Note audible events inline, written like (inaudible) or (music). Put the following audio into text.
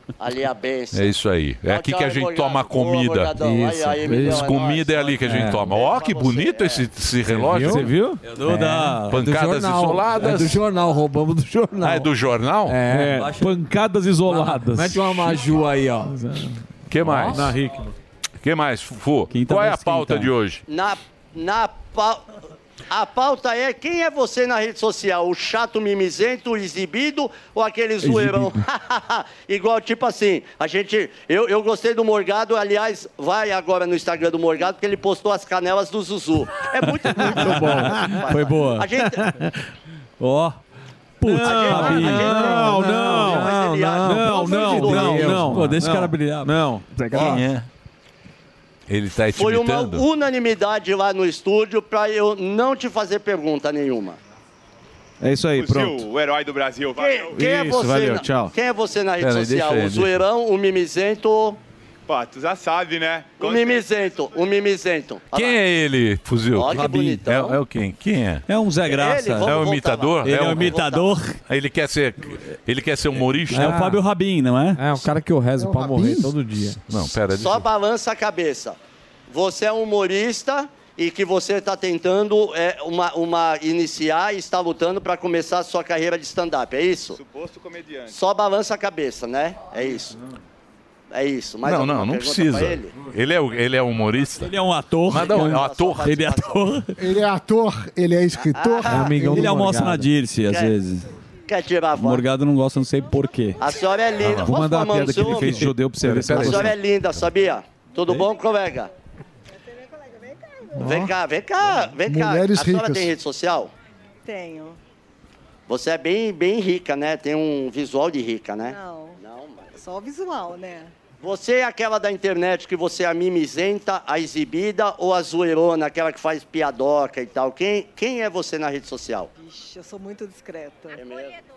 Ali a benção. É isso aí. É aqui que a gente toma comida. Morgadão. Aí, Isso. aí, Emilhão, é Comida é ali que a gente toma. Ó, que bonito esse, esse relógio. Você viu? É. É. É do Pancadas jornal. É isoladas. do jornal, roubamos do jornal. Ah, é do jornal? É. Pancadas isoladas. Mete uma maju aí, ó. que mais? Na Rickman. que mais, Fufu? Qual é a vai pauta esquentar. de hoje? Na, na pau- A pauta é quem é você na rede social? O chato mimizento, o exibido ou aquele zoeirão? (laughs) Igual, tipo assim, a gente. Eu, eu gostei do Morgado, aliás, vai agora no Instagram do Morgado, porque ele postou as canelas do Zuzu. É muito, muito bom. Foi boa. A gente- Ó. Putz, Ah, Fabinho. a gente- não, não, não, não, não, não, não. Pô, deixa o cara brilhar. Não. Quem é? Ele tá te Foi uma imitando? unanimidade lá no estúdio para eu não te fazer pergunta nenhuma. É isso aí, pronto. O herói do Brasil. Quem, quem é Isso, você? valeu, na- tchau. Quem é você na rede Peraí, deixa social? aí, o deixa. zoeirão, o mimizento? Pô, tu já sabe, né? O mimizento, o mimizento. Quem é ele, Fuzil? Ó, que Rabin. é, é o quem? Quem é? É um Zé Graça. vamos é um voltar imitador? lá. Ele é um imitador. Ele quer ser, ele quer ser humorista? É o Fábio Rabin, não é? Ah. É, o cara que eu rezo pra morrer todo dia. Não, pera. Só balança a cabeça. Você é um humorista e que você está tentando é, uma, uma iniciar e está lutando para começar a sua carreira de stand-up, é isso? Suposto comediante. Só balança a cabeça, né? É isso. É isso. Mais não, alguma não, não pergunta precisa. pra Ele? Ele? é, o- ele é um humorista? Ele é um ator. Mas não, é um ator. Ele é ator. Ele é ator, ele é escritor. Ah, Ele almoça né? na Dirce, às Quer- vezes. Quer tirar a O Morgado não gosta, não sei porquê. Tá A senhora é linda. Tá Vou Posso mandar a tomar um piada que ele ciúme? fez de judeu pra você ver se A vai senhora é gostar. linda, sabia? Tudo bom, colega? Vem cá, vem cá, vem cá. Mulheres a senhora ricas. tem rede social? Tenho. Você é bem, bem rica, né? Tem um visual de rica, né? Não. Só o visual, né? Você é aquela da internet que você é a mimizenta, a exibida ou a zoeirona, aquela que faz piadoca e tal? Quem, quem é você na rede social? Ixi, eu sou muito discreta. É